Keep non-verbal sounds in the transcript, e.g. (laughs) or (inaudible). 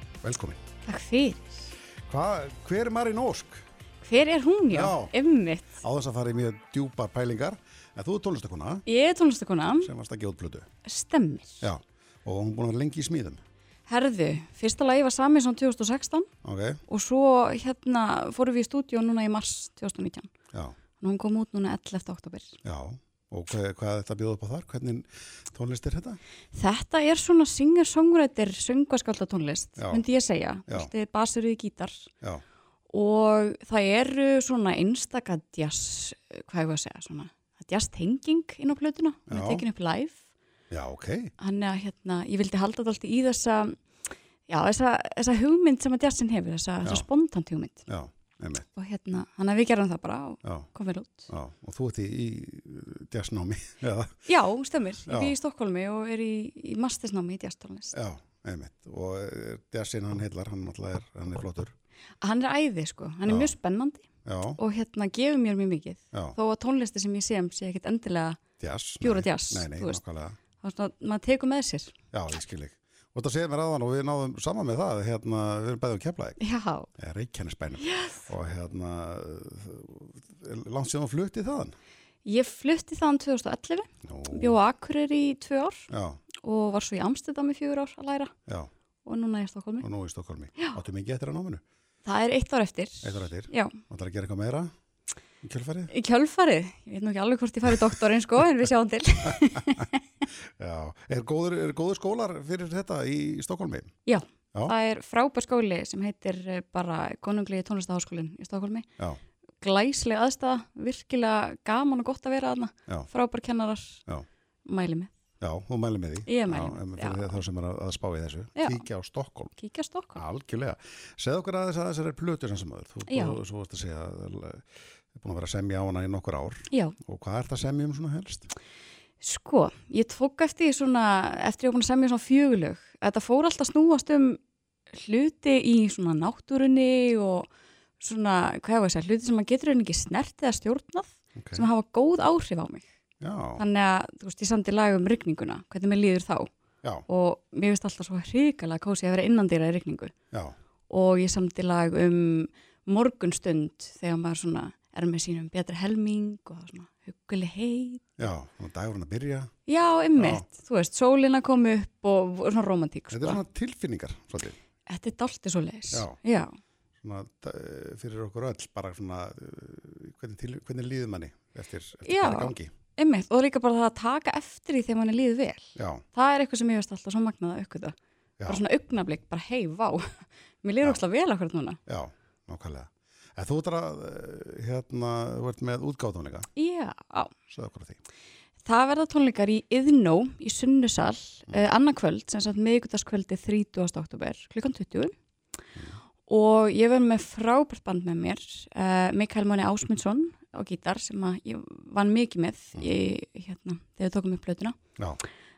Velkomin. Takk fyrir. Hva, hver er Marín Ósk? Hver er hún já? Já. Emmitt. Á þess að fara í mjög djúpar pælingar, en þú er tónlistakona Ég er tónlistakona, sem varst að gefa út plötu. stemmir. Já, og hún er búin að vera lengi í smíðum. Herðu, fyrsta lagi var samið svona 2016 Ok, og svo hérna fórum við í stúdíu núna í mars 2019. já, Þannig hún kom út núna 11. oktober. já. Og hvað, hvað er þetta að bjóða upp á þar? Hvernig tónlist er þetta? Þetta er svona singer-songwriter söngaskáldatónlist, Já. myndi ég segja. Já. Þetta er basurðið gítar Já, og það eru svona einstaka jazz, hvað ég var að segja, svona jazz tenging inn á plötuna. Hún er Já. tekin upp live. já, ok. hann er að hérna, ég vildi halda þetta alltaf í þessa já, þessa, þessa hugmynd sem að jazzin hefur, þessa, þessa Já. spontant hugmynd Já, einmitt, og hérna, hann að við gerðum það bara og já. kom vel út. Já, og þú ert í, í jazznámi, (laughs) já, Já, stömmir, Já. ég býð í Stokkólmi og er í, í mastersnámi í jazztónlist. já, einmitt, og eh, jazzinn hann heillar, hann náttúrulega er, hann er flottur, Hann er æði sko, hann Já. er mjög spennandi já, og hérna gefur mér mjög mikið já, þó að tónlisti sem ég sé um sé ekkit endilega jazz, Pure nei, jazz, nei, nei, þú veist. nákvæmlega, þá er svona, maður tekur með sér. já, ég skil ekki, og það segir mér aðan og við náðum saman með það, hérna, við erum bæðið um keflaðið, Já, reykjarnisbænum, yes. og hérna, eh, er langt síðan þú flutti þaðan, ég flutti um þaðan 2011, Nú, bjóð á Akureyri í tvö ár já, og var svo í Amstedam í fjögur ár að læra já, og núna er Stokkólmi. og nú í Stokkólmi, áttu mikið eftir að náminu, Það er eitt ár eftir. eitthvað eftir, Já, og það er að gera eitthvað meira, í kjölfarið, í kjölfarið. Ég veit nú ekki alveg hvort ég farið doktorinn sko, en við sjáum til. já, er góður, er góður skólar fyrir þetta í Stokkólmi, Já, Já. það er frábær skóli sem heitir eh, bara Konunglegi tónlistaháskólinn í Stokholmi. já, Glæsleg aðstæða, virkilega gaman og gott að vera aðna. Já. Frábær kennarar, Já. mæli með. Já, þú mæli með því. Ég mæli með, með því. já. Fyrir það sem er að, að spá í þessu. Já. Kíkja á Stokkólm, Kíkja á Stokholm. algjörlega. Segð okkur aðeins að þessar er plötur sem sem öður. Þú, Já. þú, þú varst að segja að það er búin að vera að semja á hana í nokkur ár. Já, Og hvað er það að semja um svona helst? sko, ég tók eftir því svona, eftir ég var búin að semja svona fjögulög. Þetta fór alltaf að snúast um hluti í svona náttúrunni og svona, hvað hefur ég að segja, hluti sem maður getur í rauninni ekki snert eða stjórnað Okay. sem hafa góð áhrif á mig. Já, Þannig að, þú veist, ég samdi lag um rigninguna, hvernig mér líður þá já, og mér finnst alltaf svo hrikalega kósi að vera innandýra í rigningu já, og ég samdi lag um morgunstund þegar maður svona er með sínum betra helming og það er svona huguleg heit. já. Þannig að dagurinn að byrja. Já, einmitt, þú veist, sólina kom upp og og svona romantík, Þetta sko. er svona tilfinningar, svolítið. Þetta er dalti svo leiðis. Já. Já, Svona eh, fyrir okkur öll, bara svona, eh, hvernig, til, hvernig líður manni eftir, eftir Já. hvað er í gangi. einmitt, og líka bara það að taka eftir því þegar manni líður vel. Já, Það er eitthvað sem ég veist alltaf svo magnað að aukvita. Já. Bara svona augnablík, bara hei, vá, (laughs) mér líður óslega vel akkur núna. já, nákvæmlega. En þú ert að, eh, hérna, þú ert með útgáðtónleika, Já, á. segð okkur að því. Það verða tónleikar í Yðnó í Sunnusal mm. uh, annarkvöld, sem sagt miðgutaskvöldi 30. oktober klukkan 20 og ég verð með frábært band með mér uh, Mikael Máni Ásmundsson á gítar sem að ég vann mikið með í, hérna, þegar við tókum upp blötuna Já,